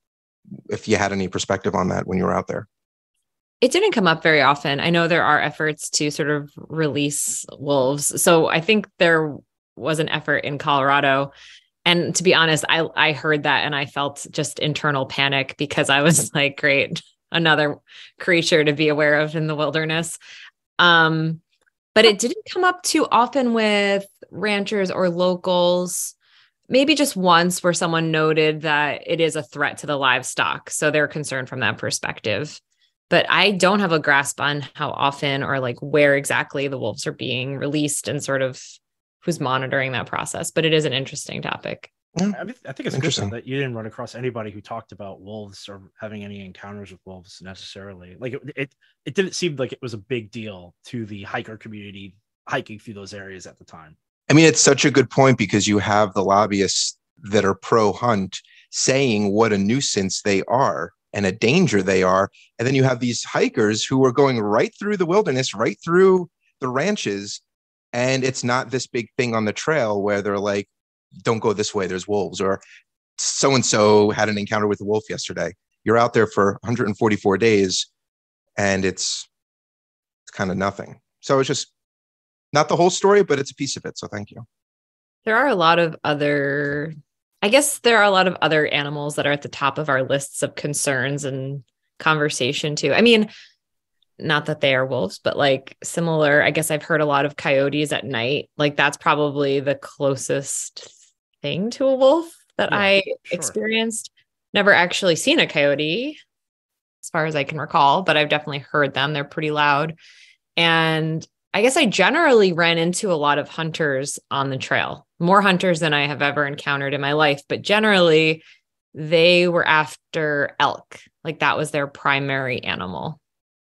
if you had any perspective on that when you were out there. It didn't come up very often. I know there are efforts to sort of release wolves. So I think there was an effort in Colorado. And to be honest, I I heard that and I felt just internal panic because I was like, great, another creature to be aware of in the wilderness. Um, but it didn't come up too often with ranchers or locals. Maybe just once where someone noted that it is a threat to the livestock. So they're concerned from that perspective. But I don't have a grasp on how often or like where exactly the wolves are being released and sort of who's monitoring that process. But it is an interesting topic. Yeah. I, mean, I think it's interesting that you didn't run across anybody who talked about wolves or having any encounters with wolves necessarily. Like it, it, it didn't seem like it was a big deal to the hiker community hiking through those areas at the time. I mean, it's such a good point because you have the lobbyists that are pro hunt saying what a nuisance they are and a danger they are. And then you have these hikers who are going right through the wilderness, right through the ranches. And it's not this big thing on the trail where they're like, don't go this way there's wolves or so and so had an encounter with a wolf yesterday you're out there for 144 days and it's it's kind of nothing so it's just not the whole story but it's a piece of it so thank you there are a lot of other i guess there are a lot of other animals that are at the top of our lists of concerns and conversation too i mean not that they are wolves, but like similar. I guess I've heard a lot of coyotes at night. Like that's probably the closest thing to a wolf that yeah, I sure. experienced. Never actually seen a coyote, as far as I can recall, but I've definitely heard them. They're pretty loud. And I guess I generally ran into a lot of hunters on the trail, more hunters than I have ever encountered in my life, but generally they were after elk. Like that was their primary animal.